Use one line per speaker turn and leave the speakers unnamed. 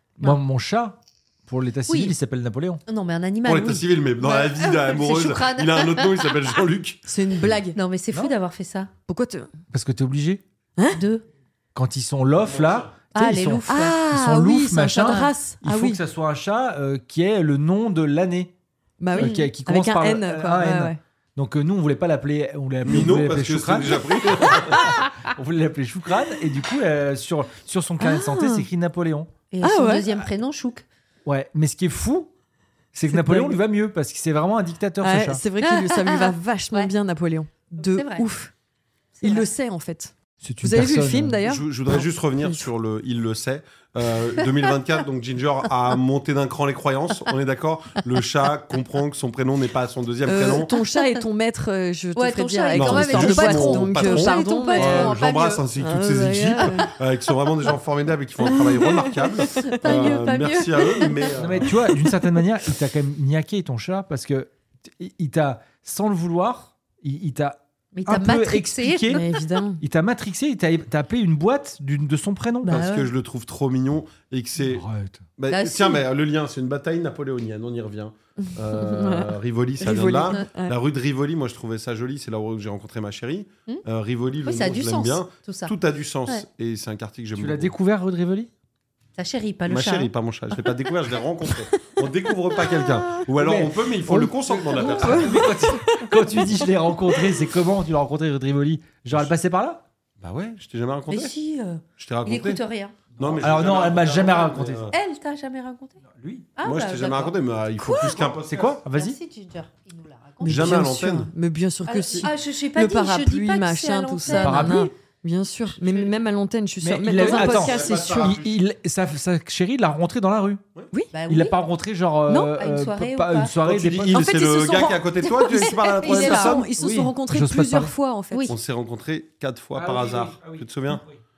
Moi, mon chat, pour l'état civil,
Oui.
il s'appelle Napoléon.
Non, mais un
Pour
Bah
animal.
l'état
oui.
civil, mais dans la
Ouais.
vie amoureuse,
C'est Choukran.
il a un autre nom, il s'appelle Jean-Luc.
C'est une blague.
Non, mais c'est fou
Non.
d'avoir fait ça.
Pourquoi te
Parce que t'es obligé.
Deux.
Quand ils sont lof, là. tu sais,
Ah,
ils
les
sont-
loups.
Ils
Ah
sont
oui,
loufs,
c'est un chat de
machin.
race.
Il
ah
faut
oui.
que ça soit un chat euh, qui ait le nom de l'année.
Bah
euh,
oui.
qui, qui
Avec
commence
un
par le-
N, quoi.
un
Ouais,
N.
ouais.
Donc euh, nous, on voulait pas l'appeler, on voulait l'appeler- on voulait
Minot, parce
l'appeler
que c'est
Choukran.
déjà pris.
On voulait l'appeler Choukran. Et du coup, euh, sur, sur son carnet de santé, c'est écrit Napoléon.
Et
Ah
son
ouais.
deuxième prénom, Chouk.
Ouais, mais ce qui est fou, c'est que Napoléon lui va mieux parce que c'est vraiment un dictateur
Ouais,
ce chat.
c'est vrai que ça lui va vachement
Ouais.
bien, Napoléon. De
C'est vrai.
ouf.
C'est
Il
vrai.
le sait, en fait.
C'est une
Vous avez vu le
personne,
film,
euh,
d'ailleurs
Je, je voudrais juste revenir sur le il le sait. Euh, 2024, donc Ginger a monté d'un cran les croyances. On est d'accord Le chat comprend que son prénom n'est pas son deuxième
Euh,
prénom.
ton chat est ton maître, euh, je te
Ouais,
ferai
ton
dire,
chat est
avec
quand
ton
même
histoire
ton
de
patron.
boîte. Donc,
Ton
euh,
chat est ton
pardon, mais,
patron.
euh,
pas
J'embrasse
mieux.
ainsi que
Ah,
toutes ses
ouais,
équipes, euh, qui sont vraiment des gens formidables et qui font un travail remarquable. Euh,
Pas mieux, pas
merci
mieux.
à eux. Mais, euh,
Non, mais tu vois, d'une certaine manière, il t'a quand même niaqué ton chat parce que t- il- il t'a, sans le vouloir, il, il t'a
Mais
un
t'as
peu
matrixé.
expliqué,
Mais évidemment.
il t'a matrixé, il t'a t'a appelé une boîte d'une- de son prénom.
Bah,
parce
ouais.
que je le trouve trop mignon et que c'est.
Arrête.
Bah,
Ah,
tiens,
si.
mais le lien, c'est une bataille napoléonienne, on y revient. Euh, Rivoli, ça
Rivoli,
vient de là.
ouais.
La rue de Rivoli, moi je trouvais ça joli, c'est là où j'ai rencontré ma chérie.
Hmm.
Euh, Rivoli, le
Oui, ça a
nom,
du
je l'aime
sens,
bien.
tout ça.
Tout a du sens
Ouais.
et c'est un quartier que j'aime
Tu
beaucoup.
l'as découvert, Rod Rivoli
Ta chérie, pas le
Ma
chat.
chérie, pas mon chat. Je l'ai pas découvert, je l'ai rencontré. On découvre pas quelqu'un. Ou alors
Mais-
on peut, mais il faut le consentement de la personne.
Bah, Mais quand, tu, quand tu dis je l'ai rencontré, c'est comment tu l'as rencontré, Rod Rivoli Genre, elle passait par là
Bah ouais, je t'ai jamais raconté.
Mais si, euh,
Je t'ai
il
raconté.
écoute rien.
Non, mais je
Alors
t'ai
non, elle m'a jamais raconté.
mais, euh,
Elle t'a jamais raconté
Lui
Ah,
moi,
bah,
je t'ai jamais
d'accord.
raconté, mais euh, il faut plus qu'un pote.
C'est quoi Ah, Vas-y.
Merci Ginger, il nous l'a raconté.
Mais
Jamais
bien
à
sûr.
l'antenne.
Mais bien sûr que
Ah,
si.
Ah, je sais pas
le
dit, je dis pas que
parapluie,
c'est à
machin, tout ça.
l'antenne.
Parapluie.
nanana. Bien sûr. Mais même à l'antenne, je suis sûre.
Mais
Même
il
dans
a-
un
attends.
podcast, c'est sûr.
Ah,
Il, il- sa, sa chérie l'a rencontré dans la rue.
Bah
Il l'a
oui.
pas rencontré genre euh,
Non,
euh,
à une soirée ou
pas
pas.
une
Quand
soirée
tu
des
dis
potes.
il,
En fait,
c'est
ils se
le
sont
gars
ren-
qui est à côté de toi, tu tu parles à la
Ils
troisième
se
personne.
sont, ils se
Oui.
sont rencontrés
J'ose pas te
plusieurs
parler.
fois, en fait.
Oui.
On s'est rencontrés quatre fois
Ah
par
oui,
hasard.
oui, ah oui.
Tu te souviens